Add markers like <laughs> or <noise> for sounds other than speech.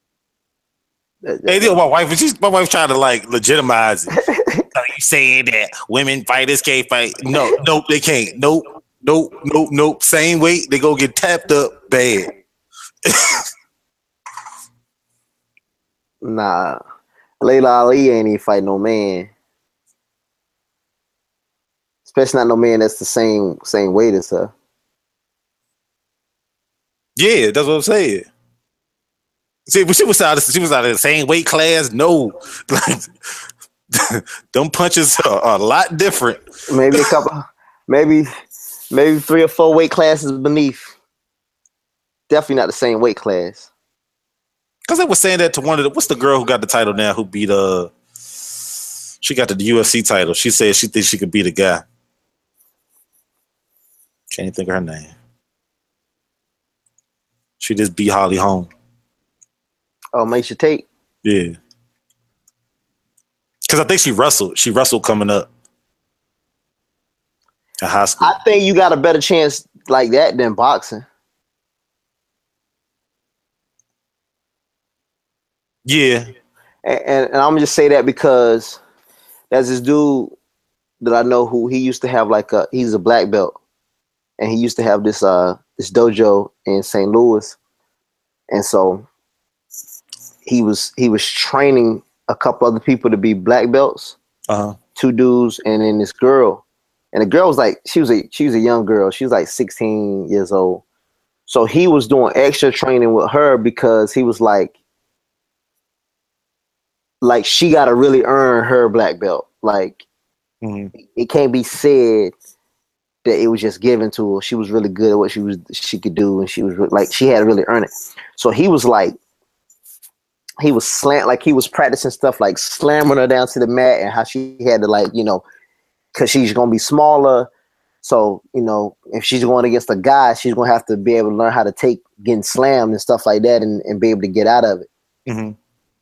Hey, my wife, she's my wife trying to like legitimize it. <laughs> Like, you saying that women fighters can't fight? No, <laughs> nope, they can't. Nope, nope, nope, nope. Same weight, they go get tapped up bad. <laughs> Nah, Laila Ali ain't even fight no man. Especially not no man that's the same same weight as her. Yeah, that's what I'm saying. See, but she was out. Of, she was out of the same weight class. No, like <laughs> them punches are, are a lot different. Maybe a couple, maybe maybe three or four weight classes beneath. Definitely not the same weight class. Because I was saying that to one of the what's the girl who got the title now who beat uh she got the UFC title. She said she thinks she could beat a guy. Can't think of her name. She just beat Holly Holm. Oh, Miesha Tate. Yeah. Cause I think she wrestled. She wrestled coming up at high school. I think you got a better chance like that than boxing. yeah. and, and, and I'm gonna just say that because there's this dude that I know who he used to have like a he's a black belt, and he used to have this uh this dojo in St. Louis, and so he was he was training a couple other people to be black belts, Uh-huh. two dudes, and then this girl, and the girl was like she was a she was a young girl, she was like 16 years old, so he was doing extra training with her because he was like like she got to really earn her black belt. Like Mhm. it can't be said that it was just given to her. She was really good at what she was she could do, and she was re- like she had to really earn it. So he was like he was slant like he was practicing stuff like slamming her down to the mat and how she had to like you know because she's gonna be smaller. So you know if she's going against a guy, she's gonna have to be able to learn how to take getting slammed and stuff like that, and, and be able to get out of it. Mhm.